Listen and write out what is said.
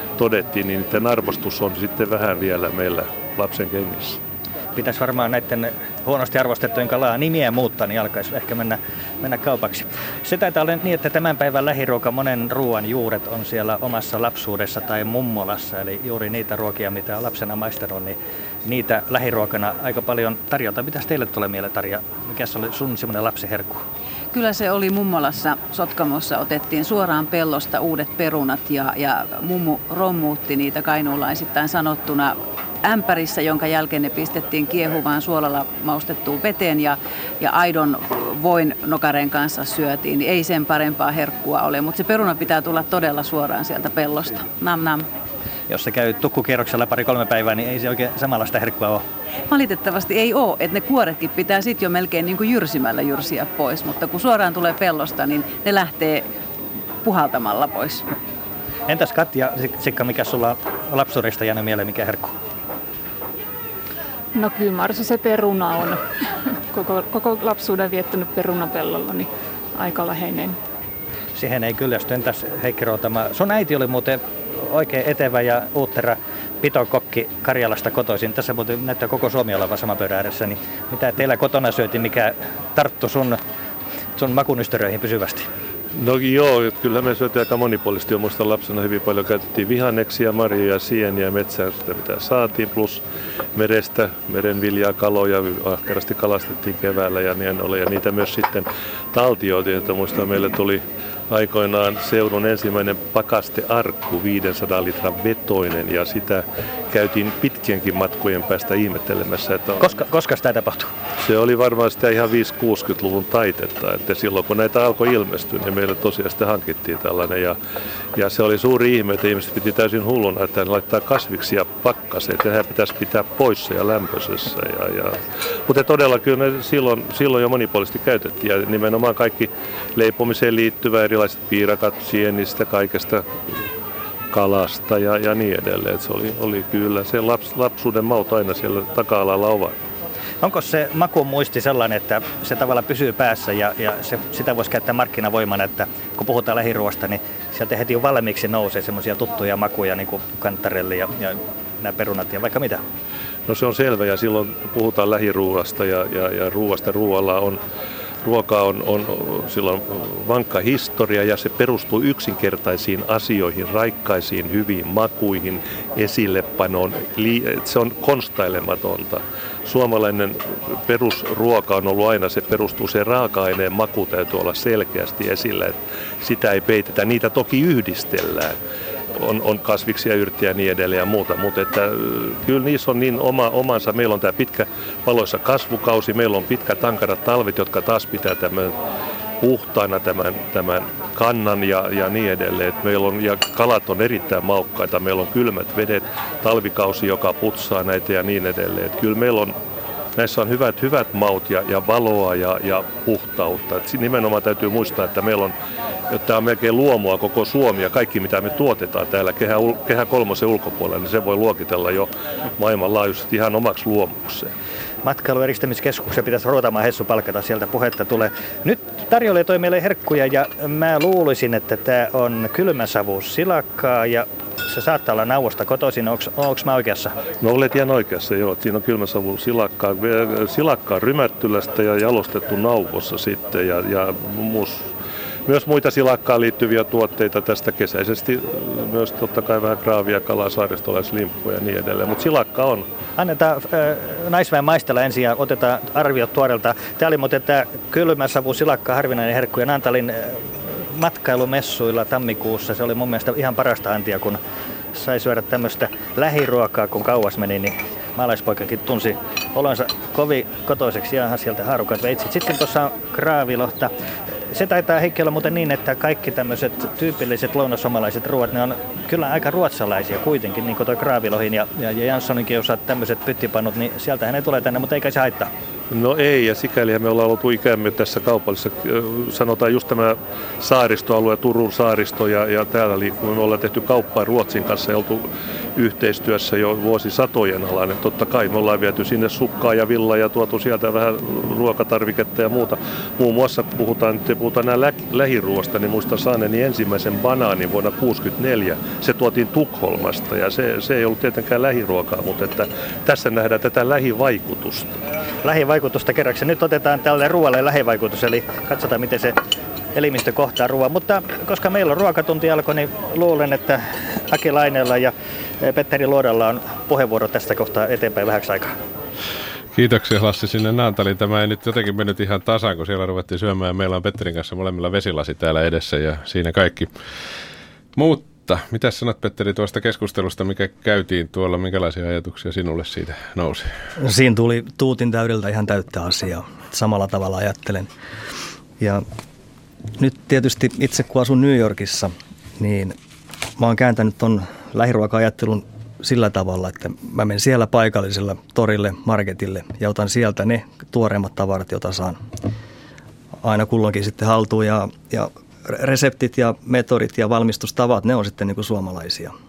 todettiin, niin niiden arvostus on sitten vähän vielä meillä lapsen kengissä pitäisi varmaan näiden huonosti arvostettujen kalaa nimiä muuttaa, niin alkaisi ehkä mennä, mennä kaupaksi. Se taitaa olla niin, että tämän päivän lähiruoka monen ruoan juuret on siellä omassa lapsuudessa tai mummolassa, eli juuri niitä ruokia, mitä on lapsena maistanut, niin niitä lähiruokana aika paljon tarjota. Mitäs teille tulee mieleen, Tarja? Mikä se oli sun semmoinen lapsiherkku? Kyllä se oli mummolassa Sotkamossa. Otettiin suoraan pellosta uudet perunat ja, ja mummu rommuutti niitä kainuulaisittain sanottuna ämpärissä, jonka jälkeen ne pistettiin kiehuvaan suolalla maustettuun veteen ja, ja aidon voin nokareen kanssa syötiin. Niin ei sen parempaa herkkua ole, mutta se peruna pitää tulla todella suoraan sieltä pellosta. Nam nam. Jos se käy tukkukierroksella pari-kolme päivää, niin ei se oikein samanlaista herkkua ole. Valitettavasti ei ole, että ne kuoretkin pitää sitten jo melkein niin kuin jyrsimällä jyrsiä pois, mutta kun suoraan tulee pellosta, niin ne lähtee puhaltamalla pois. Entäs Katja, Sikka, mikä sulla lapsuudesta jäänyt mieleen, mikä herkku? No kyllä Marsa se peruna on. Koko, koko lapsuuden viettänyt perunapellolla, niin aika läheinen. Siihen ei kyllästy. Entäs Heikki Routama, sun äiti oli muuten oikein etevä ja uuttera pitokokki Karjalasta kotoisin. Tässä muuten näyttää koko Suomi olevan sama pöydän ääressä. Niin mitä teillä kotona syötiin, mikä tarttu sun, sun pysyvästi? No joo, kyllä me syötiin aika monipuolisesti. Jo muistan lapsena hyvin paljon käytettiin vihanneksia, marjoja, sieniä, metsästä, mitä saatiin, plus merestä, merenviljaa, kaloja, ahkerasti kalastettiin keväällä ja niin oli. Ja niitä myös sitten taltioitiin, että muistan meille tuli aikoinaan seudun ensimmäinen pakastearkku, 500 litran vetoinen, ja sitä käytiin pitkienkin matkojen päästä ihmettelemässä. Että koska, koska sitä tapahtui? Se oli varmaan sitä ihan 5-60-luvun taitetta, että silloin kun näitä alkoi ilmestyä, niin meille tosiaan sitten hankittiin tällainen. Ja, ja se oli suuri ihme, että ihmiset piti täysin hulluna, että ne laittaa kasviksia pakkaseen, että nehän pitäisi pitää poissa ja lämpöisessä. Ja, ja, mutta todella kyllä ne silloin, silloin jo monipuolisesti käytettiin ja nimenomaan kaikki leipomiseen liittyvä erilaiset piirakat sienistä, kaikesta kalasta ja, ja niin edelleen. Et se oli, oli kyllä se laps, lapsuuden maut aina siellä taka-alalla ovat. Onko se makuun muisti sellainen, että se tavalla pysyy päässä ja, ja se, sitä voisi käyttää markkinavoimana, että kun puhutaan lähiruoasta, niin sieltä heti jo valmiiksi nousee semmoisia tuttuja makuja, niin kuin kantarelli ja, ja nämä perunat ja vaikka mitä? No se on selvä ja silloin puhutaan lähiruuasta ja, ja, ja ruuasta ruoalla on ruoka on, on silloin vankka historia ja se perustuu yksinkertaisiin asioihin, raikkaisiin, hyviin makuihin, esillepanoon. Se on konstailematonta. Suomalainen perusruoka on ollut aina, se perustuu se raaka-aineen maku täytyy olla selkeästi esillä. Että sitä ei peitetä, niitä toki yhdistellään on, on kasviksia, yrttiä ja niin edelleen ja muuta, mutta että, kyllä niissä on niin oma, omansa. Meillä on tämä pitkä valoissa kasvukausi, meillä on pitkät tankarat talvit, jotka taas pitää tämän puhtaana tämän, tämän kannan ja, ja niin edelleen. Et meillä on, ja kalat on erittäin maukkaita, meillä on kylmät vedet, talvikausi, joka putsaa näitä ja niin edelleen. Et kyllä meillä on näissä on hyvät, hyvät maut ja, ja valoa ja, ja puhtautta. Et nimenomaan täytyy muistaa, että meillä on että tämä on melkein luomua koko Suomi ja kaikki mitä me tuotetaan täällä kehä, kehä kolmosen ulkopuolella, niin se voi luokitella jo maailmanlaajuisesti ihan omaksi luomukseen. Matkailueristämiskeskuksen pitäisi Ruotamaan Hessu palkata, sieltä puhetta tulee. Nyt tarjolle toi meille herkkuja ja mä luulisin, että tämä on kylmäsavu silakkaa ja se saattaa olla nauosta kotoisin. Onko mä oikeassa? No olet ihan oikeassa, joo. Siinä on kylmäsavu silakkaa, silakkaa rymättylästä ja jalostettu nauvossa sitten ja, ja muus myös muita silakkaan liittyviä tuotteita tästä kesäisesti, myös totta kai vähän kraavia, kalaa, saaristolaislimppuja ja niin edelleen, mutta silakka on. Annetaan äh, naisväen maistella ensin ja otetaan arviot tuoreelta. Tämä oli muuten tämä kylmä savu silakka, harvinainen herkku ja Naantalin äh, matkailumessuilla tammikuussa. Se oli mun mielestä ihan parasta antia, kun sai syödä tämmöistä lähiruokaa, kun kauas meni, niin maalaispoikakin tunsi olonsa kovin kotoiseksi ja sieltä haarukat veitsit. Sitten tuossa on kraavilohta se taitaa Heikki olla muuten niin, että kaikki tämmöiset tyypilliset lounasomalaiset ruoat, ne on kyllä aika ruotsalaisia kuitenkin, niin kuin toi Kraavilohin ja, ja Janssoninkin osaat tämmöiset pyttipannut, niin sieltähän ne tulee tänne, mutta eikä se haittaa. No ei, ja sikäli me ollaan oltu ikämme tässä kaupallisessa, sanotaan just tämä saaristoalue, Turun saaristo ja, ja täällä liikkuu. Me ollaan tehty kauppaa Ruotsin kanssa ja oltu yhteistyössä jo vuosisatojen alan. Et totta kai me ollaan viety sinne sukkaa ja villaa ja tuotu sieltä vähän ruokatarviketta ja muuta. Muun muassa puhutaan, että puhutaan nämä lä- lähiruosta, niin muistan saaneeni ensimmäisen banaanin vuonna 1964. Se tuotiin Tukholmasta ja se, se ei ollut tietenkään lähiruokaa, mutta että tässä nähdään tätä lähivaikutusta. Lähivaikutusta kerraksi. Nyt otetaan tälle ruoalle lähivaikutus, eli katsotaan miten se elimistö kohtaa ruoan. Mutta koska meillä on ruokatunti alkoi, niin luulen, että Aki Laineella ja Petteri Luodalla on puheenvuoro tästä kohtaa eteenpäin vähäksi aikaa. Kiitoksia Lassi sinne Naantaliin. Tämä ei nyt jotenkin mennyt ihan tasaan, kun siellä ruvettiin syömään. Meillä on Petterin kanssa molemmilla vesilasi täällä edessä ja siinä kaikki. Mutta mitä sanot Petteri tuosta keskustelusta, mikä käytiin tuolla, minkälaisia ajatuksia sinulle siitä nousi? Siinä tuli tuutin täydeltä ihan täyttä asiaa. Samalla tavalla ajattelen. Ja nyt tietysti itse kun asun New Yorkissa, niin mä oon kääntänyt ton lähiruoka-ajattelun sillä tavalla, että mä menen siellä paikalliselle torille, marketille ja otan sieltä ne tuoreimmat tavarat, joita saan aina kulloinkin sitten haltuun ja, ja reseptit ja metodit ja valmistustavat, ne on sitten niin kuin suomalaisia.